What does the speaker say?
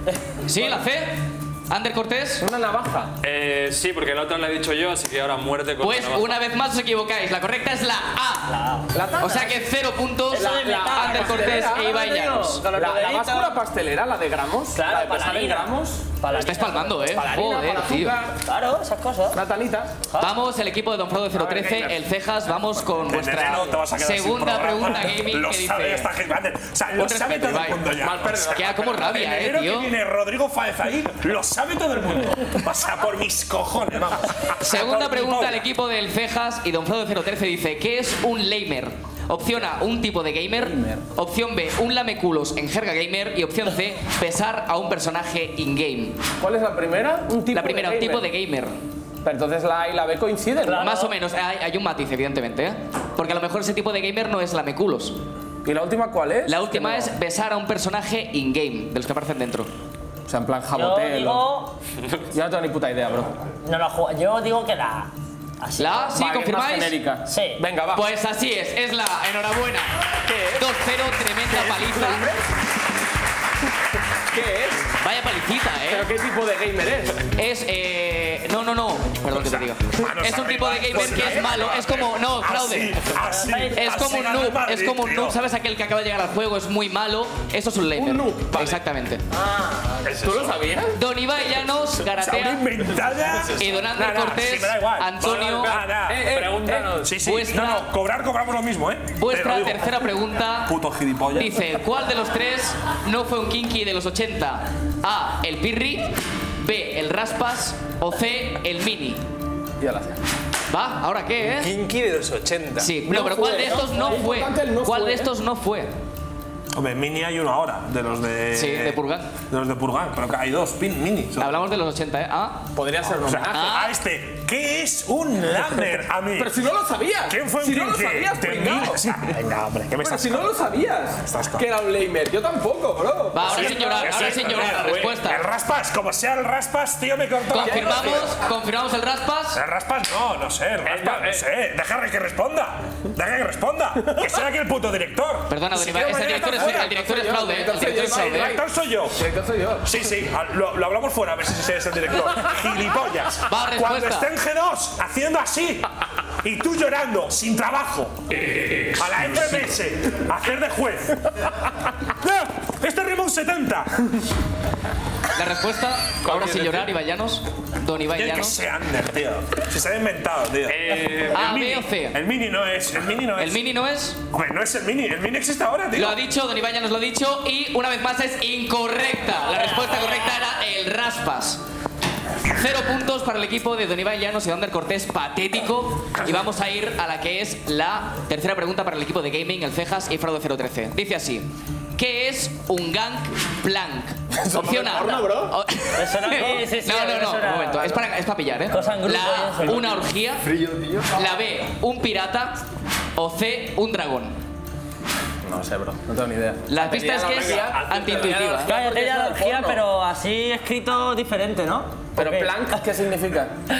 Sí, la C. Ander Cortés. Una navaja. Eh, sí, porque la otra la he dicho yo, así que ahora muerte con Pues la navaja. una vez más os equivocáis. La correcta es la A. tana. o sea que cero puntos. La- la- Ander la Cortés pastelera, e Ibai Ana, Llanos. tío. La, la báscula pastelera, la de gramos. Claro, la de pesar en paladina. gramos. Lo estáis palmando, eh. Paladina, Joder, para tío. azúcar. Claro, esas cosas. La tanita. Vamos, el equipo de Don Frodo 013, el Cejas, vamos con Desde vuestra enero te vas a quedar sin segunda programa. pregunta gaming Lo que sabe dice. esta gente, Ander. O sea, lo Un sabe respeto, todo el Ibai. mundo ya. Mal perdido. O sea, Queda como rabia, el eh, enero tío. que viene Rodrigo Fáez ahí, lo sabe todo el mundo. Pasa por mis cojones, vamos. Segunda pregunta al equipo del Cejas y Don Frodo 013 dice, ¿qué es un lamer? Opción A, un tipo de gamer. Opción B, un lameculos en jerga gamer. Y opción C, pesar a un personaje in-game. ¿Cuál es la primera? Un tipo La primera, de un tipo de gamer. gamer. Pero entonces la A y la B coinciden. ¿no? Más o menos, hay, hay un matiz, evidentemente. ¿eh? Porque a lo mejor ese tipo de gamer no es lameculos. ¿Y la última cuál es? La última es besar a un personaje in-game, de los que aparecen dentro. O sea, en plan Yo jaboteo. digo. Yo no tengo ni puta idea, bro. No la juego. Yo digo que la. A. Así. ¿La A? Va, que es ¿Sí? más ¿Confirmáis? genérica. Sí. Venga, va. Pues así es, es la A. enhorabuena. 2-0, tremenda paliza. ¿Qué es? Vaya palicita, ¿eh? ¿Pero qué tipo de gamer es? Es, eh. No, no, no. Perdón que te diga. Ah, Es un tipo de gamer que es malo. Es como. No, fraude. Así, Es ¿eh? así como un gana el noob. Madrid, Es como un tío. noob. ¿Sabes aquel que acaba de llegar al juego? Es muy malo. Eso es un lamer. Un noob. Exactamente. ¿Tú lo sabías? Don Ibai Llanos, Garatea. Inventada. Y don Ander Nah, nah, Cortés, sí, me da igual. Antonio- Nah, nah. Eh, eh, Pregúntanos. Sí, sí. Vuestra- No, no, cobrar, cobramos lo mismo, ¿eh? Te Vuestra lo digo. tercera pregunta Puto gilipollas. dice: ¿Cuál de los tres no fue un kinky de los 80? A. El Pirri. B. El Raspas. O C. El Mini. Ya la sé. ¿Va? ¿Ahora qué, eh? Kinky de los 80. Sí, no, pero ¿cuál de estos no fue? ¿Cuál ¿eh? de estos no fue? Hombre, mini hay una hora, de los de. Sí, de Purgan. De los de Purgan, pero que hay dos pin mini. Hablamos de los 80, ¿eh? Ah, Podría ser un O sea, homenaje. a este, ¿qué es un lamer a mí? Pero si no lo sabías. ¿Quién fue un Si no lo kinky? sabías, Te pringao. miro- O sea, venga, hombre, ¿qué Pero me estás si no lo Estás sabías con- que era un lamer, yo tampoco, bro. Va, ahora sin llorar, ahora sin llorar, la respuesta. El raspas, como sea el raspas, tío, me cortó la pierna, Confirmamos, tío. confirmamos el Raspas. El raspas Eh, no, no Eh, sé, el raspas, no sé. Déjame que responda. Déjame que responda. Que sea aquí el puto director. Perdona, Don Si Ibai, quiero es el mañana director es, está fuera. el director es fraude, ¿eh? El director es Sí, El fraude. director soy yo. Entonces yo. Sí, sí, a- lo, lo hablamos fuera, a ver si ese es el director. Gilipollas. Va, respuesta. Cuando esté en G2 haciendo así y tú llorando, sin trabajo, a la FMS, a hacer de juez. ¡No! Este rima un 70. La respuesta, ahora sin llorar, Ibai Llanos. Don Ibai Yo que Llanos. sé, Ander, tío. Si se ha inventado, tío. A, el, B mini, o C. el mini no es. El mini no es. ah, El Mini no es. Hombre, no es el mini. El mini existe ahora, tío. Lo ha dicho, Don Ibai Llanos lo ha dicho. Y una vez más es incorrecta. La respuesta correcta era el Raspas. Cero puntos para el equipo de Don Iván Llanos y Ander Cortés, patético. Y vamos a ir a la que es la tercera pregunta para el equipo de Gaming, el Cejas y Fraude 013. Dice así. ¿Qué es un gang plank? Opción A. O- Sí, sí, sí, no, no, no, eso era- un momento. Es para, es para pillar, ¿eh? Cosa en grupo y La eso, A, ¿no? una orgía. La B, un pirata. O C, un dragón. No sé, bro. No tengo ni idea. La pista es que es antiintuitiva. ¿eh? Cállate ya la orgía, pero así escrito diferente, ¿no? Pero plank, ¿qué significa?